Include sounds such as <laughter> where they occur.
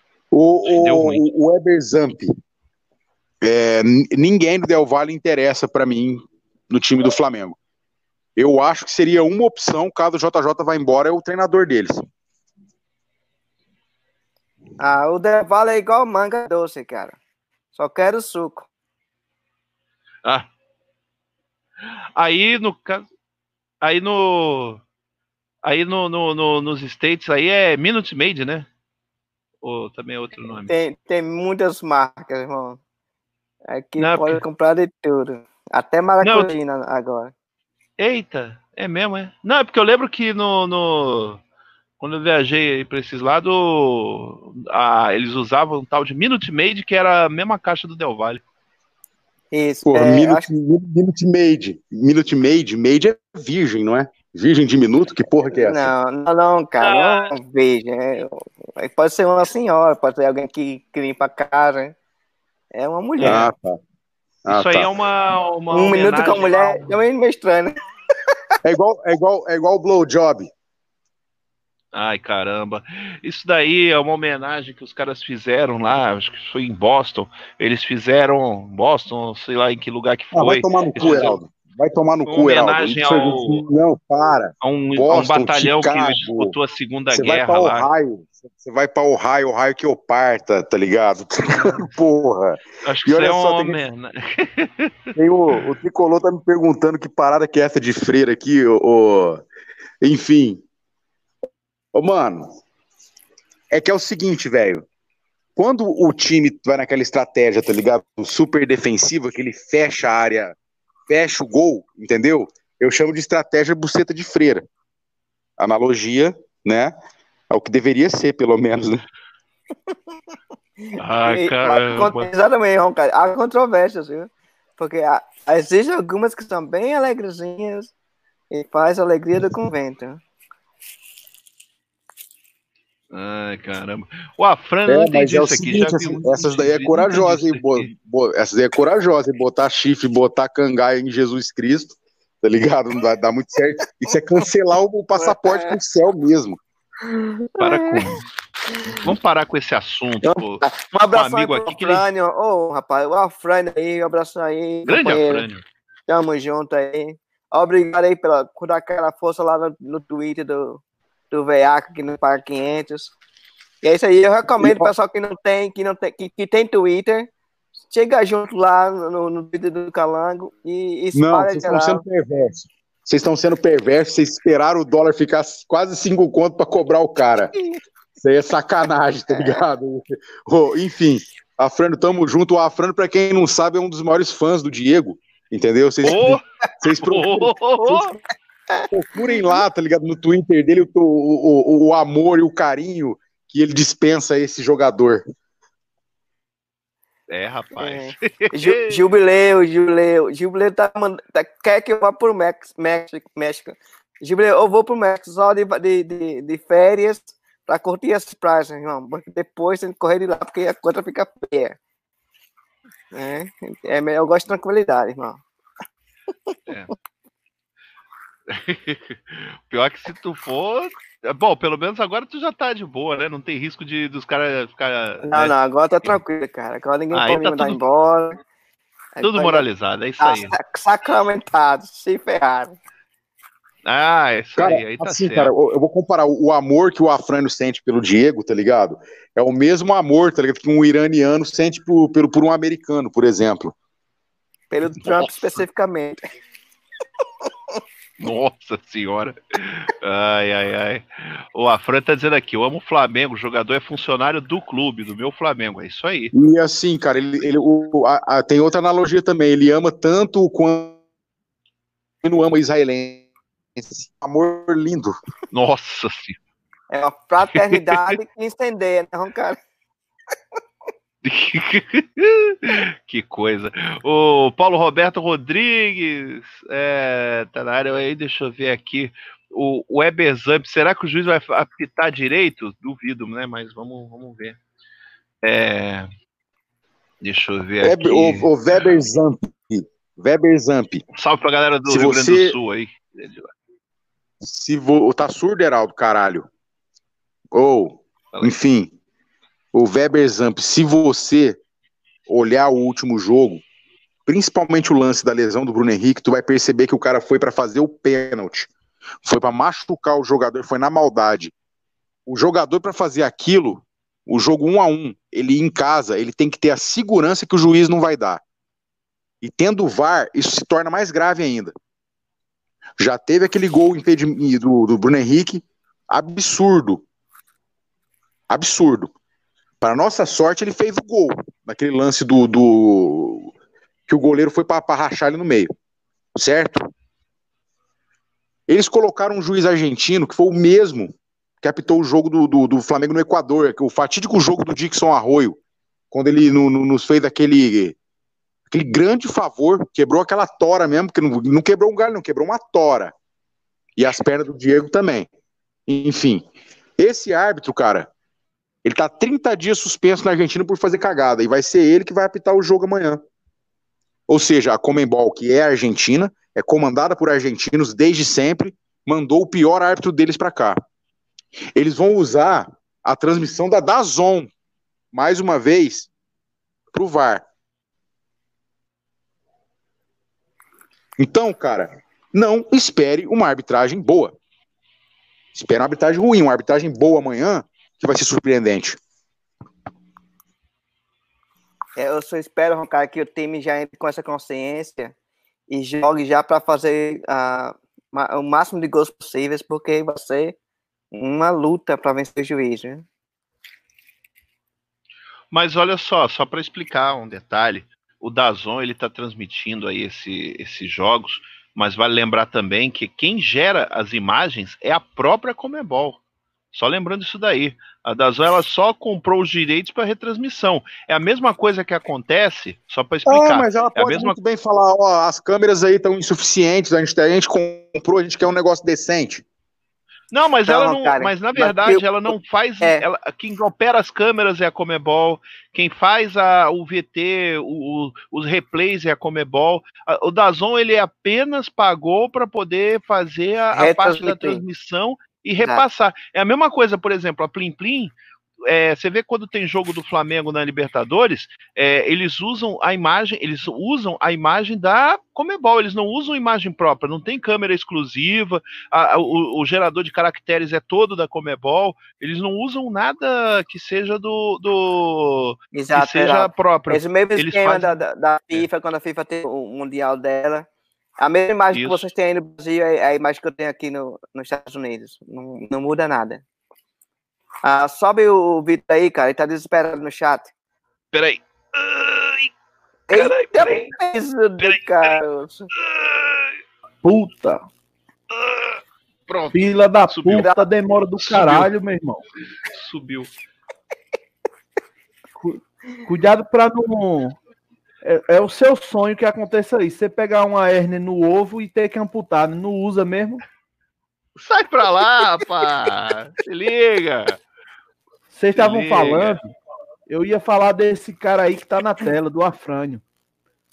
O, o, o Weber Zamp. É, ninguém do Del Valle interessa pra mim no time do Flamengo. Eu acho que seria uma opção, caso o JJ vá embora, é o treinador deles. Ah, o Deval é igual manga doce, cara. Só quero suco. Ah. Aí no caso. Aí no. Aí no, no, no- nos States aí é Minute Maid, né? Ou também é outro nome. Tem, tem muitas marcas, irmão. Aqui Não, pode comprar de tudo. Até maracujina agora. Eita, é mesmo, é? Não, é porque eu lembro que no. no- quando eu viajei pra esses lados, a- eles usavam um tal de Minute Maid, que era a mesma caixa do Del Valle. Isso. Porra, é, Minute, acho- Minute Maid. Minute Maid. Maid é virgem, não é? Virgem diminuto? Que porra que é essa? Não, não, não cara, ah. não virgem. É, pode ser uma senhora, pode ser alguém que, que limpa a casa. É uma mulher. Ah, tá. Ah, Isso tá. aí é uma, uma Um minuto com a mulher é meio estranho, né? É igual, é igual, é igual o blowjob. Ai, caramba. Isso daí é uma homenagem que os caras fizeram lá, acho que foi em Boston. Eles fizeram, Boston, sei lá em que lugar que foi. Ah, vai tomar no cu, Heraldo. Vai tomar no cu, homenagem ao, Não, para. A um, Boston, um batalhão Chicago. que disputou a Segunda Você Guerra vai lá. Ohio. Você vai pra Ohio, Ohio que eu parta, tá ligado? <laughs> Porra. Acho que e olha é só, tem, tem o, o Tricolor tá me perguntando que parada que é essa de freira aqui, o, o... enfim. Ô, mano, é que é o seguinte, velho. Quando o time vai naquela estratégia, tá ligado? Super defensiva, que ele fecha a área fecha o gol, entendeu? Eu chamo de estratégia buceta de freira. Analogia, né? Ao que deveria ser, pelo menos, né? Ai, caramba. Exatamente, cara. Há controvérsias, viu? Porque há, existem algumas que são bem alegrezinhas e faz a alegria do convento. Ai, caramba. O Afran é, não entendi é isso aqui. Seguinte, assim, essas daí é corajosa, hein? Bo, bo, essas daí é corajosa, hein? Botar chifre, botar cangaia em Jesus Cristo, tá ligado? Não dá, dá muito certo. Isso é cancelar o <laughs> passaporte pro céu mesmo. Para com. Vamos parar com esse assunto. Pô. Um abraço um amigo aí pro aqui Afrânio. Ele... Ô, oh, rapaz, o Afrânio aí, um abraço aí. Grande Afrânio. Tamo junto aí. Obrigado aí pela, por dar aquela força lá no, no Twitter do, do Veiaco que não paga 500. E é isso aí, eu recomendo o pessoal que não tem, que não tem, que, que tem Twitter, chega junto lá no, no Twitter do Calango e, e Não, vocês estão sendo perversos. Vocês estão sendo perversos, vocês esperaram o dólar ficar quase 5 conto para cobrar o cara. Isso aí é sacanagem, tá <laughs> ligado? oh, enfim, Afrano, tamo junto. O Afrano, para quem não sabe, é um dos maiores fãs do Diego, entendeu? Vocês, oh! vocês, procuram, oh! Procurem lá, tá ligado? No Twitter dele o, o, o amor e o carinho que ele dispensa a esse jogador. É, rapaz. É. <laughs> Jubileu, jubileu. Jubileu tá, tá, quer que eu vá pro México. México. Jubileu, eu vou pro México só de, de, de, de férias pra curtir as praias, irmão. Porque depois tem que correr de lá porque a conta fica feia. É, é, eu gosto de tranquilidade, irmão. É. <laughs> Pior que se tu for. É, bom, pelo menos agora tu já tá de boa, né? Não tem risco de dos caras ficar. Não, né? não, agora tá tranquilo, cara. Agora ninguém aí pode tá me mandar tudo, embora. tudo moralizado, é isso aí. Sacramentado, se ferraram. Ah, é isso cara, aí, aí tá assim, certo. cara, eu vou comparar o amor que o Afrânio sente pelo Diego, tá ligado? É o mesmo amor, tá ligado? Que um iraniano sente por, pelo, por um americano, por exemplo. Pelo Trump especificamente. <laughs> Nossa senhora. Ai, ai, ai. O Afran tá dizendo aqui: eu amo o Flamengo, o jogador é funcionário do clube, do meu Flamengo. É isso aí. E assim, cara, ele, ele o, a, a, tem outra analogia também. Ele ama tanto quanto não ama israelense. Amor lindo. Nossa senhora. É uma fraternidade que incendeia, né, cara? <laughs> que coisa. O Paulo Roberto Rodrigues é, tá na área aí, deixa eu ver aqui. O, o Weber Zamp, será que o juiz vai apitar direito? Duvido, né? Mas vamos, vamos ver. É, deixa eu ver aqui. O, o Weber Zamp. Weber Zamp. Salve pra galera do se Rio você, Grande do Sul aí. Se vo, tá surdo, Heraldo, caralho. Ou, oh, enfim, o Weber Zamp, se você olhar o último jogo, principalmente o lance da lesão do Bruno Henrique, tu vai perceber que o cara foi para fazer o pênalti, foi para machucar o jogador, foi na maldade. O jogador para fazer aquilo, o jogo um a um, ele em casa, ele tem que ter a segurança que o juiz não vai dar. E tendo o VAR, isso se torna mais grave ainda. Já teve aquele gol do, do Bruno Henrique, absurdo. Absurdo. Para nossa sorte, ele fez o gol. Naquele lance do. do que o goleiro foi para rachar ele no meio. Certo? Eles colocaram um juiz argentino que foi o mesmo que apitou o jogo do, do, do Flamengo no Equador, o fatídico jogo do Dixon Arroio, quando ele no, no, nos fez aquele, aquele grande favor, quebrou aquela tora mesmo, que não, não quebrou um galho, não, quebrou uma tora. E as pernas do Diego também. Enfim, esse árbitro, cara, ele tá 30 dias suspenso na Argentina por fazer cagada. E vai ser ele que vai apitar o jogo amanhã. Ou seja, a Comembol, que é argentina, é comandada por argentinos desde sempre, mandou o pior árbitro deles para cá. Eles vão usar a transmissão da Dazon, mais uma vez, pro VAR. Então, cara, não espere uma arbitragem boa. Espere uma arbitragem ruim, uma arbitragem boa amanhã, que vai ser surpreendente. É, eu só espero, cara, que o time já entre com essa consciência e jogue já para fazer uh, o máximo de gols possíveis, porque vai ser uma luta para vencer o juiz. Né? Mas olha só, só para explicar um detalhe, o Dazon ele está transmitindo aí esse, esses jogos, mas vale lembrar também que quem gera as imagens é a própria Comebol. Só lembrando isso daí. A Dazon ela só comprou os direitos para retransmissão. É a mesma coisa que acontece, só para explicar. Ah, mas ela é pode mesma... muito bem falar, ó, as câmeras aí estão insuficientes, a gente, a gente comprou, a gente quer um negócio decente. Não, mas Não, ela não, cara, mas na mas verdade eu- ela não faz. É. Ela, quem opera as câmeras é a Comebol, quem faz a, o VT, o- o- os replays é a Comebol. A- O Dazon ele apenas pagou para poder fazer a, a parte da transmissão e repassar. É a mesma coisa, por exemplo, a Plim Plim. é, você vê quando tem jogo do Flamengo na Libertadores, é, eles usam a imagem, eles usam a imagem da Comebol, eles não usam imagem própria, não tem câmera exclusiva, a- a- o, o gerador de caracteres é todo da Comebol, eles não usam nada que seja do, do que Exato, seja exato. próprio. Esse mesmo Eles esquema fazem- da, da, da FIFA, quando a FIFA tem o Mundial dela. A mesma imagem Isso. que vocês têm aí no Brasil é a imagem que eu tenho aqui no, nos Estados Unidos. Não, não muda nada. Ah, sobe o Vitor aí, cara. Ele tá desesperado no chat. Peraí. Ai, Carai, Eita, peraí. peso do Peraí, caroço. Puta. Pronto, Fila da Subiu. puta, demora do Subiu. caralho, meu irmão. subiu. Cuidado pra não. É, é o seu sonho que aconteça isso. Você pegar uma hérnia no ovo e ter que amputar. Não usa mesmo? Sai pra lá, rapaz. Se liga. Vocês estavam falando. Eu ia falar desse cara aí que tá na tela, do Afrânio.